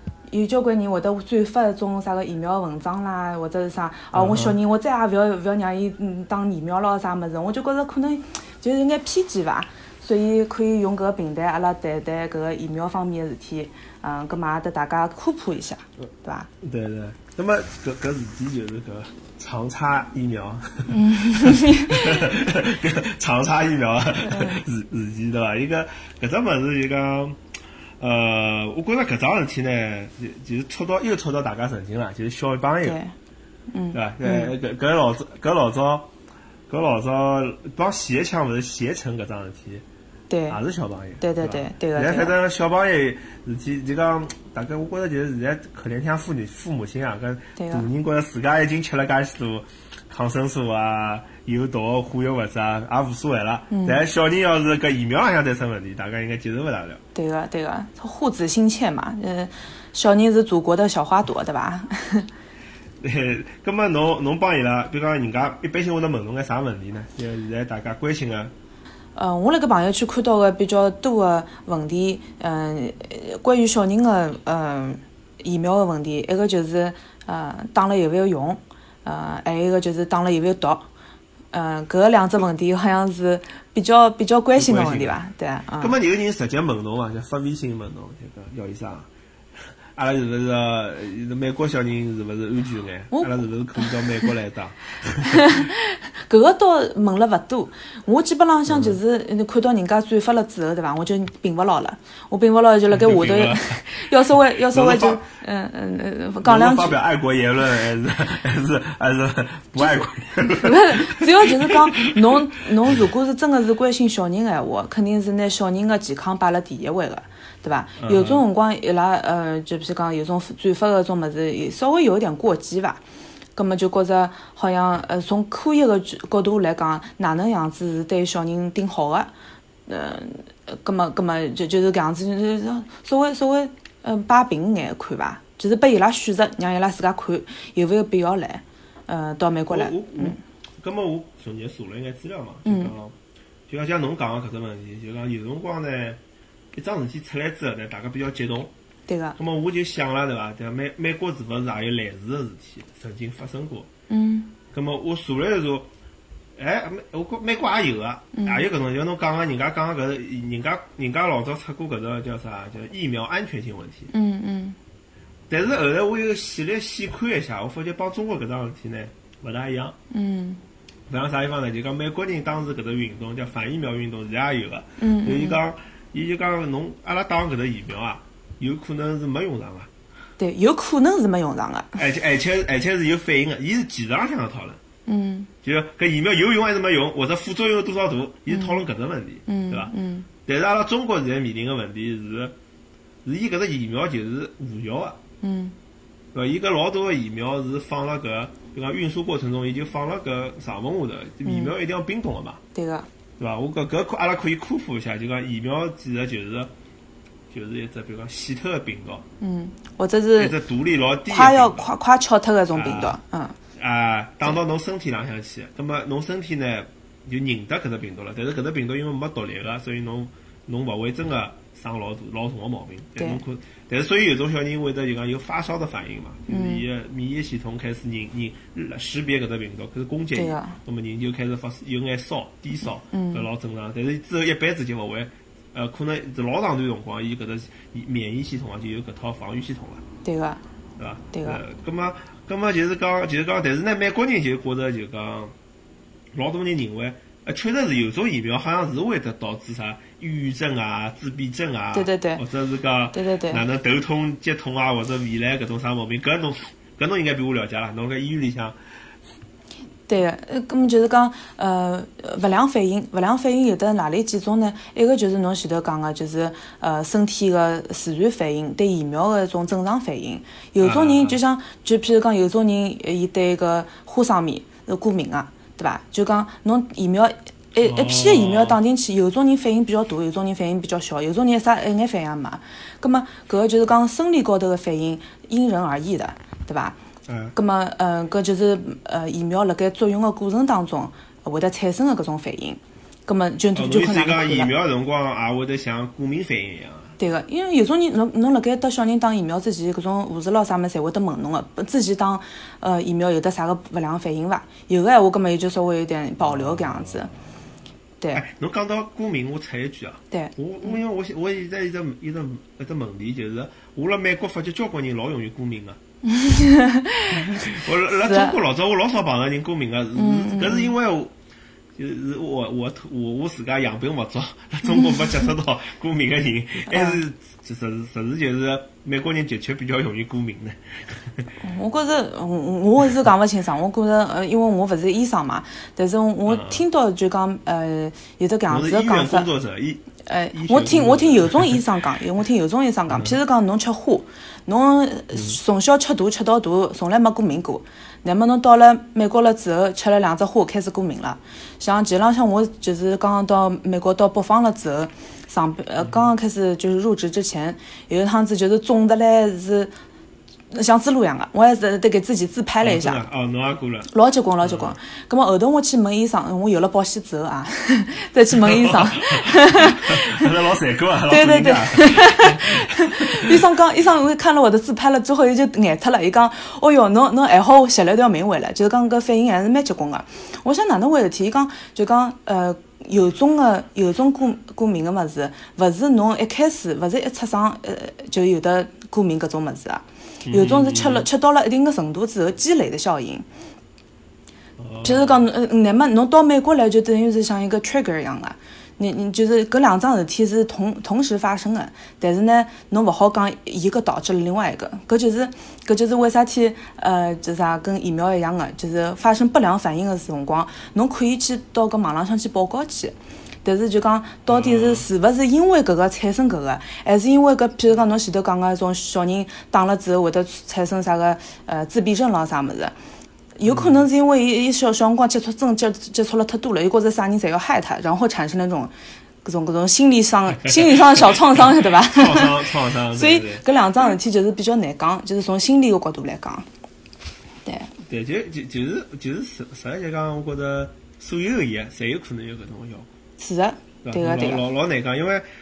有交关人会得转发一种啥个疫苗文章啦，或者是啥哦，我小人我再也勿要勿要让伊嗯打疫苗咯啥物事，我就觉着可能就是有眼偏见伐，所以可以用搿个平台阿拉谈谈搿个疫苗方面个事体，嗯，搿嘛也得大家科普一下，对伐？对对。那么搿搿事体就是搿长差疫苗， 搿长差疫苗事嗯事件对伐？伊个搿只物事就讲，呃，我觉着搿桩事体呢，就就是戳到又戳到大家神经了，就是小一帮友。对，嗯对吧？呃，搿搿老早搿老早搿老早帮携枪勿是携程搿桩事体，对也是小朋友。对对吧对对的现在对反的正小朋友事体，就讲大概我觉着就是现在可怜像父女父母亲啊，搿对的大人觉着自家已经吃了介许多抗生素啊、有毒化学物质啊，也无所谓了。嗯但是小人要是搿疫苗浪向再出问题，大家应该接受勿大了。 对个对个，护子心切嘛，嗯，小人是祖国的小花朵，对伐？对，葛末侬侬帮伊拉，比如讲人家一般性会得问侬眼啥问题呢？因为现在大家关心个、呃，我辣盖朋友圈看到个比较多个问题，嗯、呃，关于小人个嗯疫苗个问题，一个就是呃打了有没有用，呃，还有一个就是打了有没有毒，嗯、搿两只问题好像是比较比较关心个问题伐？对啊，咁嗯，么有人直接问侬嘛，就发微信问侬，就讲姚医生，啊 阿拉是勿是呃美国小人是勿是安全眼？我阿拉是勿是可以到美国来打？搿个倒问了勿多，我基本浪向就是呃看到人家转发了之后，对伐？我就屏勿牢了，我屏勿牢 就辣盖下就头屏勿牢，要稍微要稍微就侬是嗯嗯嗯 侬讲两是句发。表爱国言论 还是还是还是不爱国言论？不是， 主要就是讲，侬侬如果是真的是关心小人的闲话，肯定是拿小人的健康摆辣第一位的，对伐？有种辰光伊拉呃，就比如讲有种转发的种物事，也稍微有一点过激伐。葛么就觉着好像呃，从科学的角度来讲，哪能样子是对小人顶好的？呃，葛么葛么就就是搿样子，就是稍微稍微嗯摆平眼看伐，就是拨伊拉选择，让伊拉自家看有没有必要来，呃，到美国我来。 我我，咁么我昨日查了一眼资料嘛，就嗯讲就讲像侬讲个搿只问题，就讲有辰光呢，一桩事体出来之后呢，大家比较激动。对个，咁么我就想了对伐？对美美国是勿是也有类似个事体曾经发生过？嗯。咁么我查了一查，哎，美我觉美国也有啊，嗯也有搿种，就侬讲个，人家讲个搿，人家人家老早出过搿只叫啥，叫疫苗安全性问题。嗯嗯，但是后来我又细来细看一下，我发觉帮中国搿桩事体呢勿大一样。嗯勿像啥地方呢？就讲美国人当时搿只运动叫反疫苗运动，现在也有个。嗯就伊讲，伊就讲侬阿拉打搿只疫苗啊，有可能是没用上个、啊 对，有可能是没用上的。啊而且而且而且是有反应个，伊是技术浪向个讨论。嗯就是搿疫苗有用还是没用，或者副作用有多少大，伊是讨论搿只问题，嗯，对伐？嗯，但是阿拉中国现在面临个问题是，是伊搿只疫苗就是无效个，嗯对伐？伊搿老多个疫苗是放辣搿，就讲运输过程中，伊就放辣搿常温下头，疫苗一定要冰冻个嘛，嗯对个，对伐？我搿搿可阿拉可以科普一下，就讲疫苗其实就是就是一只比如讲死脱个病毒，嗯，或者一是只毒力老低个快要病毒快快翘脱的种病毒。嗯啊，打到侬身体浪向去，葛么侬身体呢就认得搿只病毒了。但是搿只病毒因为没毒力个，所以侬侬勿会真个生老大老重个毛病。但对侬可，但是所以有种小人会得就讲有发烧的反应嘛，嗯就是伊个免疫系统开始认认识别搿只病毒，开始攻击对啊嗯伊个，那么人就开始发有眼烧、低烧，搿老正常。但是之后一辈子就勿会。呃，可能老长段辰光，伊搿只免疫系统啊，就有搿套防御系统了。对个，对伐？对个呃。咁么，咁么就是讲，就是讲，但是呢，美国人就觉着就讲，老多人认为，呃，确实是有种疫苗好像是会得导致啥抑郁症啊、自闭症啊，对对对或者是讲，对对对哪能头痛、脚痛啊，或者未来搿种啥毛病，搿侬搿侬应该比我了解啦，侬搿医院里向。对个，呃，搿么就是讲，呃，勿良反应，勿良反应有得哪里几种呢？一个就是侬前头讲个，就是呃身体个自然反应，对疫苗个一种正常反应。有种人就像，就譬如讲，有种人呃伊对个花生米是过敏个，对伐？就讲侬疫苗一一批个疫苗打进去，有种人反应比较大，有种人反应比较小，有种人啥一眼反应也没。搿么搿个就是讲生理高头个反应，因人而异的，对伐？嗯，咁么，嗯，搿就是呃疫苗辣盖作用个过程当中呃会得产生个搿种反应，咁么就哦，就侬意看思哪讲能疫看了。苗辰光啊也会得像过敏反应一样啊？对个，因为有种人侬侬辣盖搭小人打疫苗之前，搿种护士佬啥物事侪会得问侬个，之前打呃疫苗有得啥个不良反应伐？有个闲话，搿么也就稍微有点保留搿样子。对哎，侬讲到过敏，我插一句啊，对，我我因为我现我现在一直一直一只问题就是，我辣美国发觉交关人老容易过 敏个。我辣辣是啊中国老早我老少碰着人过敏个，是嗯是搿是因为我就是我我我我自家养病勿足，辣中国没接触到过敏个 人，还嗯是就实实实就是美国人的确比较容易过敏呢。我觉着我我我是讲勿清爽，我觉着呃，因为我勿是医生嘛，但是我嗯听到就讲呃有得搿样我子是个医讲院法工。作者，医哎医，学嗯我工听作我听有种医生讲，我听有种医生讲，譬如讲侬吃花，侬嗯从小吃大吃到大，从来没过敏过。乃末侬到了美国了之后，吃了两只花开始过敏了。像前浪向我就是刚刚到美国到北方了之后，上班呃刚刚开始就是入职之前，有一趟子就是肿的嘞是像猪猡一样的，我还是得给自己自拍了一下。哦，侬也过了，老结棍，老结棍。嗯咁么后头我去问医生，我有了保险之后啊， 再去问医 生，还是老残酷啊，老对对过敏啊 医生讲，医生我看了我的自拍了之后，伊就眼脱了，伊讲，哦哟，侬侬还好捡了一条命回来，就是讲搿反应还是蛮结棍个。我想哪能回事体？伊讲就讲呃。有种个有种过过敏个物事，勿是侬一开始勿是一出生呃就有的过敏搿种物事啊，有种是吃了吃到了一定个程度之后积累的效应。就是讲，呃，乃末侬到美国来就等于是像一个 trigger 一样的，你你就是搿两桩事体是同同时发生的，但是呢，侬勿好讲一个导致了另外一个，搿就是搿就是为啥体呃，就是啥跟疫苗一样的，就是发生不良反应的辰光，侬可以去到搿网浪向去报告去。但是就讲，到底是是勿是因为搿个产生搿个，还是因为搿，譬如讲侬前头讲个种小人打了之后会得产生啥个呃自闭症咯啥物事，有嗯可能是因为伊伊小小辰光接触真接接触了太多了，伊觉着啥人侪要害他，然后产生了那种各种各种心理 上心理上的小创伤，对伐？创伤创伤， 所以对对搿两桩事体就是比较难讲，就是从心理个角度来讲，对，对，就就就是就是实实际来讲，我觉着所有个药侪有可能有搿种效是的，果，对啊伐？个对老个，老老难讲，因为